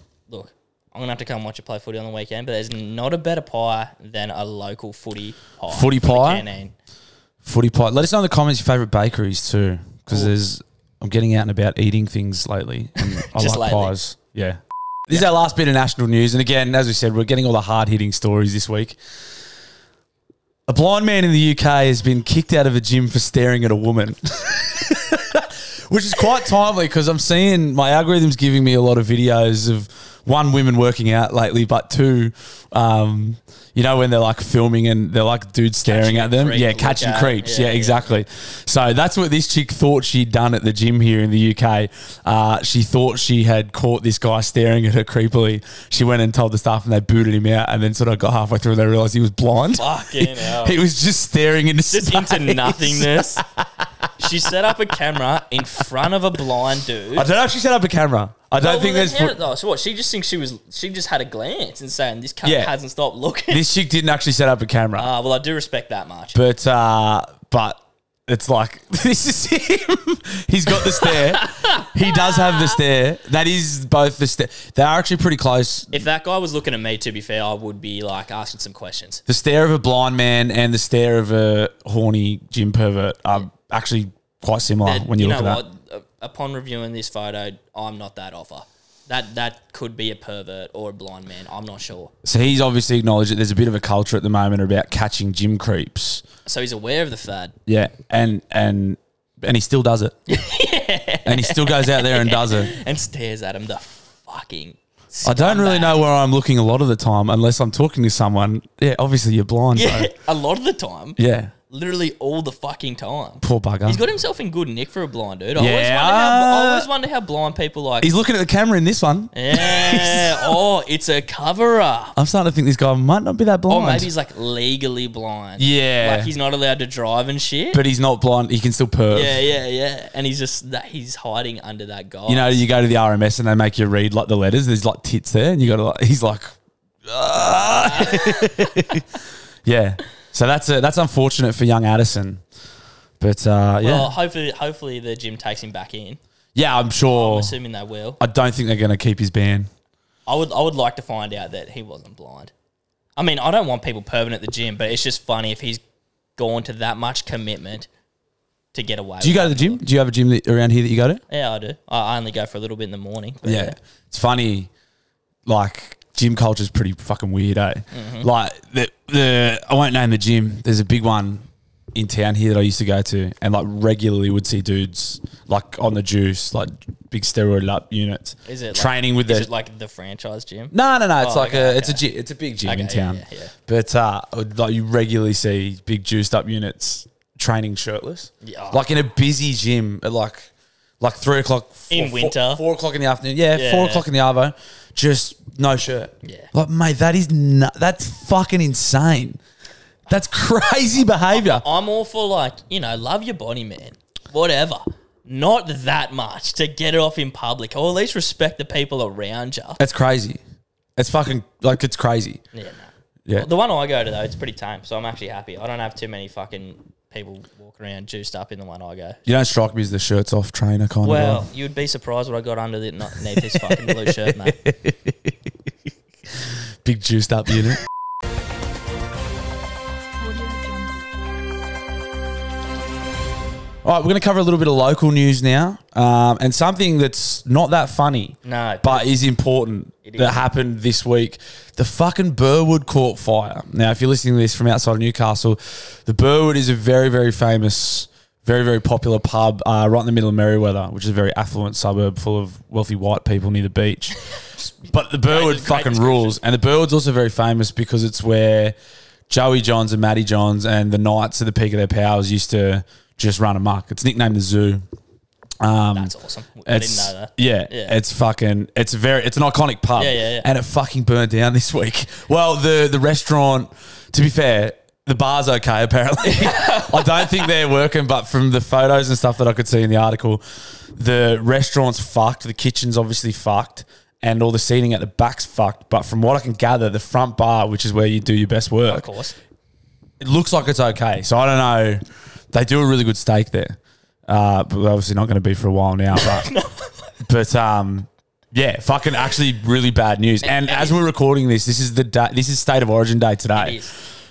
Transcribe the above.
Look, I'm gonna have to come watch you play footy on the weekend, but there's not a better pie than a local footy pie. Footy from the pie? canteen. Footy pie. Let us know in the comments your favorite bakeries too, because Cool. there's I'm getting out and about eating things lately, and I Just like lately. pies. Yeah. This is our last bit of national news, and again, as we said, we're getting all the hard hitting stories this week. A blind man in the UK has been kicked out of a gym for staring at a woman. Which is quite timely because I'm seeing my algorithm's giving me a lot of videos of one women working out lately, but two, um, you know, when they're like filming and they're like dudes staring Catching at them. a creep, yeah, look catching at, creeps. yeah, Yeah, yeah. exactly. So that's what this chick thought she'd done at the gym here in the UK. Uh, she thought she had caught this guy staring at her creepily. She went and told the staff and they booted him out and then sort of got halfway through and they realised he was blind. Fucking hell. He was just staring into Just into space. nothingness. she set up a camera in front of a blind dude. I don't know if she set up a camera. I don't Well, think well, there's. then how- though, Oh, so what? She just thinks she was. She just had a glance and saying this cunt Yeah. hasn't stopped looking. this chick didn't actually set up a camera, Ah, well, I do respect that much. but uh, but it's like this is him. He's got the stare. he does have the stare. That is both the stare. They are actually pretty close. if that guy was looking at me, to be fair, I would be like asking some questions. The stare of a blind man and the stare of a horny gym pervert are actually quite similar Uh, when you, look at that. what? Uh, Upon reviewing this photo, I'm not that offer. That that could be a pervert or a blind man. I'm not sure. So he's obviously acknowledged that there's a bit of a culture at the moment about catching gym creeps. So he's aware of the fad. Yeah, and and and he still does it. And he still goes out there and does it. and stares at him. The fucking. I don't really scumbag. know where I'm looking a lot of the time unless I'm talking to someone. Yeah, obviously you're blind. Yeah. Yeah, a lot of the time, Yeah. literally all the fucking time. Poor bugger. He's got himself in good nick for a blind dude. I, always, Yeah. wonder how, I always wonder how blind people like. He's looking at the camera in this one. yeah. oh, it's a cover up. I'm starting to think this guy might not be that Or blind. maybe he's like legally blind. yeah. Like he's not allowed to drive and shit. but he's not blind. He can still perv. yeah, yeah, yeah. And he's just that he's hiding under that guy. You know, you go to the RMS and they make you read like the letters. There's like tits there, and you got to like. He's like, "Ah." yeah. So that's a, that's unfortunate for young Addison, but uh, yeah, Well, hopefully, hopefully the gym takes him back in. yeah. I'm sure. Assuming they will. I don't think they're going to keep his ban. I would I would like to find out that he wasn't blind. I mean, I don't want people perving at the gym, but it's just funny if he's gone to that much commitment to get away. Do you go to the gym? Do you have a gym that, around here that you go to? Yeah, I do. I I only go for a little bit in the morning. but Yeah. It's funny, like gym culture's Mm-hmm. pretty fucking weird, eh? Like the the I won't name the gym. There's a big one in town here that I used to go to, and like regularly would see dudes like on the juice, like big steroid up units. Is it like- training with Is their it like the franchise gym? no, no, no. It's Oh, like okay, a it's a okay. gy- it's a big gym Okay, in yeah, town. yeah, yeah. But uh, I would- like you regularly see big juiced up units training shirtless, Yeah. oh. like in a busy gym at like like three o'clock In four- winter. four o'clock in the afternoon. Yeah, Yeah. four o'clock in the arvo, just no shirt. Yeah. like mate, that is nu- that's fucking insane. That's crazy behavior. I'm all for like, you know, love your body, man. Whatever. Not that much to get it off in public, or at least respect the people around you. That's crazy. It's fucking like it's crazy. Yeah, no. Yeah. The one I go to though, it's pretty tame, so I'm actually happy. I don't have too many fucking people walking around juiced up in the one I go. You don't strike me as the shirts off trainer kind of. Well, guy. you'd be surprised what I got under the not underneath this fucking blue shirt, mate. big juiced up unit. Audio Jungle. All right, we're going to cover a little bit of local news now, um, and something that's not that funny, No, but is important It that is. happened this week. The fucking Burwood caught fire. Now, if you're listening to this from outside of Newcastle, the Burwood is a very, very famous, very, very popular pub uh, right in the middle of Merriweather, which is a very affluent suburb full of wealthy white people near the beach. But the Burwood great fucking description. rules, and the Burwood's also very famous because it's where Joey Johns and Matty Johns and the Knights at the peak of their powers used to just run amok. It's nicknamed the Zoo. Um, that's awesome. I didn't it's- know that. Yeah, Yeah. it's fucking. It's very. It's an iconic pub. Yeah, yeah, yeah. And it fucking burned down this week. Well, the the restaurant. To be fair, the bar's okay. Apparently, I don't think they're working. But from the photos and stuff that I could see in the article, the restaurant's fucked. The kitchen's obviously fucked. And all the seating at the back's fucked, but from what I can gather, the front bar, which is where you do your best work, Of course. it looks like it's okay. So I don't know. They do a really good steak there, uh, but obviously not going to be for a while now. But but um, yeah, fucking actually really bad news. And and as it- we're recording this, this is the day, this is state of origin day It today. is.